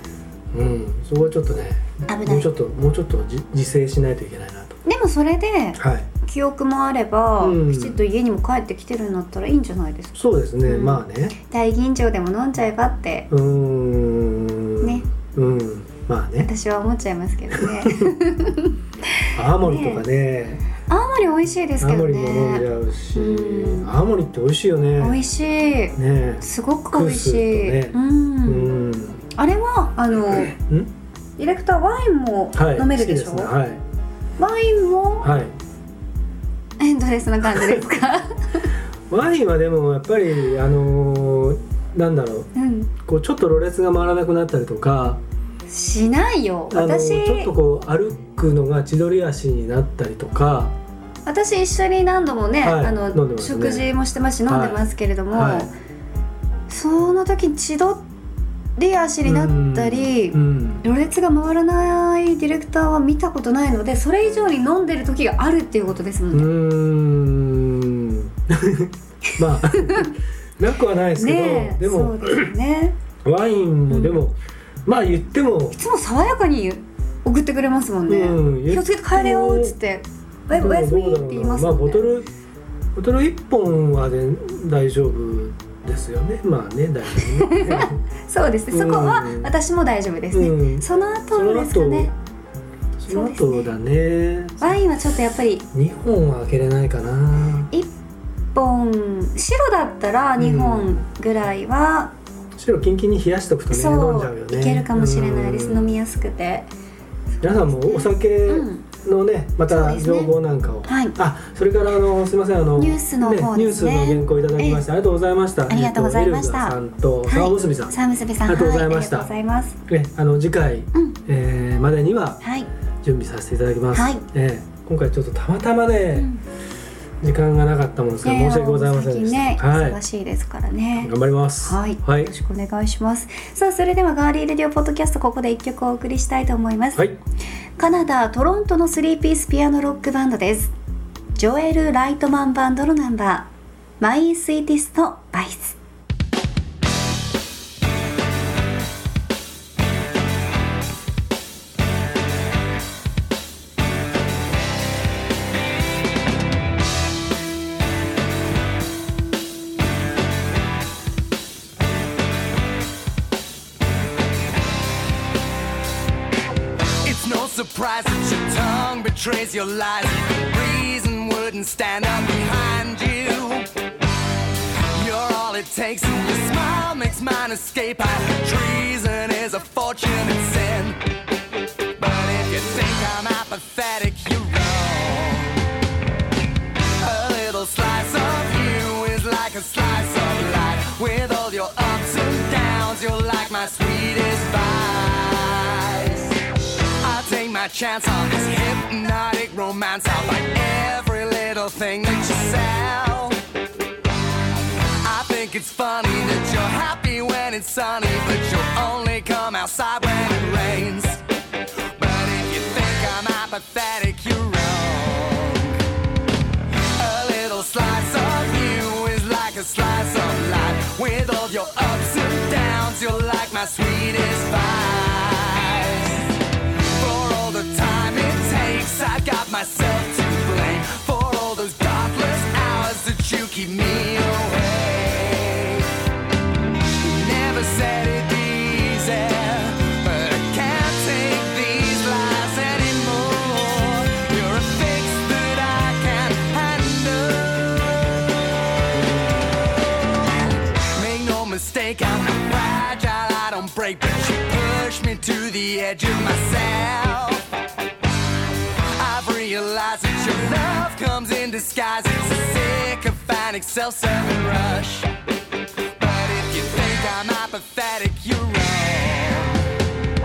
うん、そこはちょっとね、危なもういちょっと、もうちょっとじ自制しないといけないなと。でもそれではい。記憶もあれば、うんきちっと家にも帰ってきてるんだったらいいんじゃないですかそうですね、うんまあね。大吟醸でも飲んじゃえばってうーん。ね。うん、まあね。私は思っちゃいますけど ね青森とかね、青森美味しいですけ青ど森も飲んじねゃうし、うん青森って美味しいよね。美ね味しいえ。すごく美味しい、クースーとうねうんん。あれはあのデうん。ィレクターワインもはい。飲めるでし好ょ、きすねはい。ワインもはい。エンドレスな感じです かワインはでも、やっぱり、あのーなんだろう、うんこう、ちょっとろれつが回らなくなったりとか。しないよあのち私ょっとこう歩くのが千鳥足になったりとか、私一緒に何度もね、はいあの飲んでますね食事もしてますし飲んでますけれども、はいはいその時に千鳥足になったりうんうんろれつが回らないディレクターは見たことないのでそれ以上に飲んでる時があるっていうことですもうーんね。んまあなくはないですけど、ねえでそもうですよね。ワインうもんでも、まあ言ってもい、つも爽やかに送ってくれますもんね。うん気をつけて帰れよっつって「おでもやすみ」ってどうだろうな言いますまあもんボねト。ルボトル一本はで大丈夫ですよね。まあね大丈夫ね。そうですねそこはうん私も大丈夫ですね。うんそのそ後のですか後、ねそのそうですね後だね。ワインはちょっとやっぱり二本は開けれないかな。 1本白だったら2本ぐらいは、白キンキンに冷やしとくとね飲んじゃうよそうね。いけるかもしれないです、うん飲みやすくて。皆さんもお酒うんのね、まそうたですね情報なんかを、はいあそれからあのすみませんあのニュースの方ですねニュースの原稿いただきまして、ありがとうございましたありがとうございましたえっとエルガさんと沢結びさん、沢結びさんありがとうございましたはありがとうございます。えあの次回、うんえーまでにははい。準備させていただきます、はいえー今回ちょっとたまたまね、時間がなかったもんですから申し訳ございませんでした、ね、はい忙しいですからね。頑張りますはい、はいよろしくお願いします。さあ、それではガーリーレディオポッドキャストここで一曲お送りしたいと思います。はいカナダ・トロントのスリーピースピアノロックバンドです。ジョエル・ライトマンバンドのナンバー、マイ・スイーティスト・バイス。 It's no surprise that your tongue betrays your lies. Reason wouldn't stand up behind you. You're all it takes, and your smile makes mine escape. I, treason is a fortunate sin. But if you think I'm apathetic, you're wrong. A little sweetest vice. I'll take my chance on this hypnotic romance. I'll buy every little thing that you sell. I think it's funny that you're happy when it's sunny, but you'll only come outside when it rains. But if you think I'm apathetic, you're wrong. A little slice of you is like a slice of life. With all your ups and downs, you're like my sweetest vice. For all the time it takes, I got myself to blame. For all those godless hours that you keep me awake. You never said it'd be easy, but I can't take these lies anymore. You're a fix that I can't handle. Make no mistake, I'm not fragile, I don't break, but you push me to the edge of myself. I've realized that your love comes in disguise, it's a sycophantic self-serving rush. But if you think I'm apathetic, you're wrong.